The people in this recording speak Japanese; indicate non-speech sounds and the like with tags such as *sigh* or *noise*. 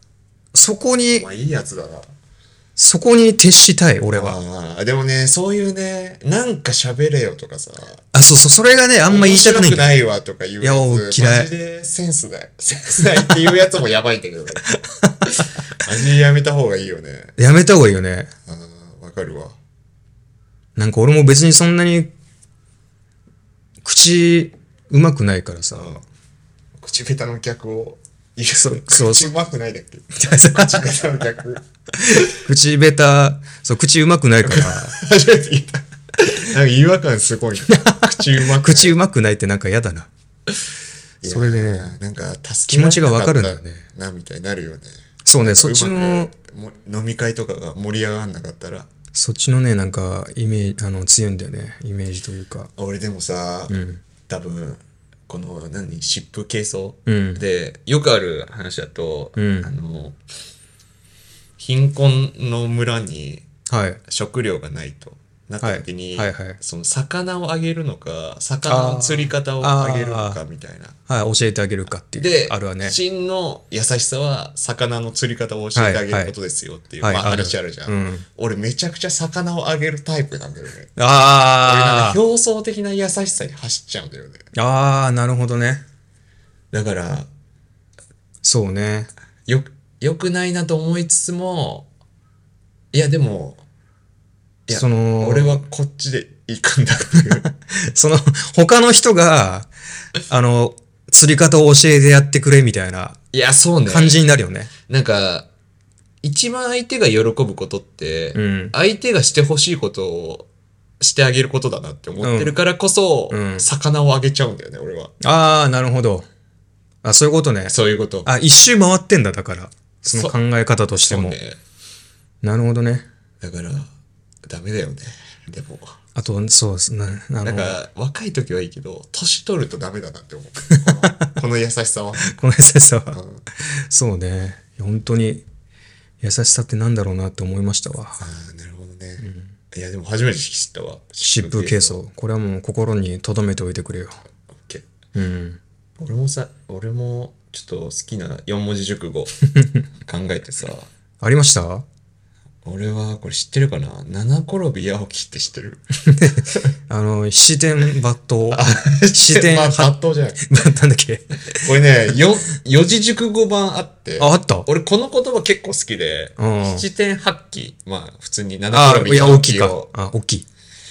そこにま、あいいやつだな。そこに徹したい、俺は。ああ、でもね、そういうね、なんか喋れよとかさ、あ、そうそう、それがね、あんま言いたくない面白く。ないわとか言うやいやもうつ。嫌いマジでセンスない。センスないっていうやつもやばいんだけど *laughs* ね。マジでやめた方がいいよね。やめた方がいいよね。あーわかるわ。なんか俺も別にそんなに、口、うまくないから *laughs* さ。口下手の客を。いや、そうそう口うまくないだっけ口下手の客。口下手、そう、口うまくないから、初めて言った。なんか違和感すごいな。口うまくない。口うまくないってなんか嫌だな。それでねいやー、なんか助気持ちがわかるんだよねけられなかったな、みたいになるよね。そうね、そっちうまの、くも飲み会とかが盛り上がんなかったら。そっちのね、なんか、イメージ、あの、強いんだよね。イメージというか。俺でもさ、多分この何湿布軽装、うんでよくある話だと、うんあの貧困の村にはい。食料がないとなった時に、はいはいはいその魚をあげるのか魚の釣り方をあげるのかみたいな。はい、教えてあげるかっていう。で、あるわね。真の優しさは魚の釣り方を教えてあげることですよっていう、はいはいまあ、はいある話あるじゃん,、うん俺めちゃくちゃ魚をあげるタイプなんだよね。俺なんあか表層的な優しさに走っちゃうんだよね。あ。ああ、なるほどね。だから、そうね。よ、良くないなと思いつつも、いや、でも、いや、その俺はこっちで行くん *laughs* だっていう。その、他の人が、あの、釣り方を教えてやってくれみたいないや、そうね。感じになるよね。なんか、一番相手が喜ぶことって、うん相手がしてほしいことをしてあげることだなって思ってるからこそ、うん魚をあげちゃうんだよね、俺は。ああ、なるほど。あ、そういうことね。そういうこと。あ、一周回ってんだ、だから。その考え方としてそうも。ね。なるほどね。だから、ダメだよね。でも、あと、そうですね。あなんの、か、若い時はいいけど、年取るとダメだな *laughs* って思う。このこの優しさは。この優しさは。そうね。本当に、優しさってなんだろうなって思いましたわ。ああ、なるほどね。いや、でも初めて知ったわ。疾風軽オッ装。これはもう心に留めておいてくれよ。ケー。うん。俺もさ、俺もちょっと好きな四文字熟語考えてさ、ありました俺はこれ知ってるかな七転び八起きって知ってるあの、七点抜 *laughs* 刀。七点ま抜あ、抜刀じゃない。なんだっけこれね、よ四字熟語版あって、あ、あった俺この言葉結構好きで、うん七点八起、まあ普通に七あ、転いびや、大八きい起かを、。あ、大きい。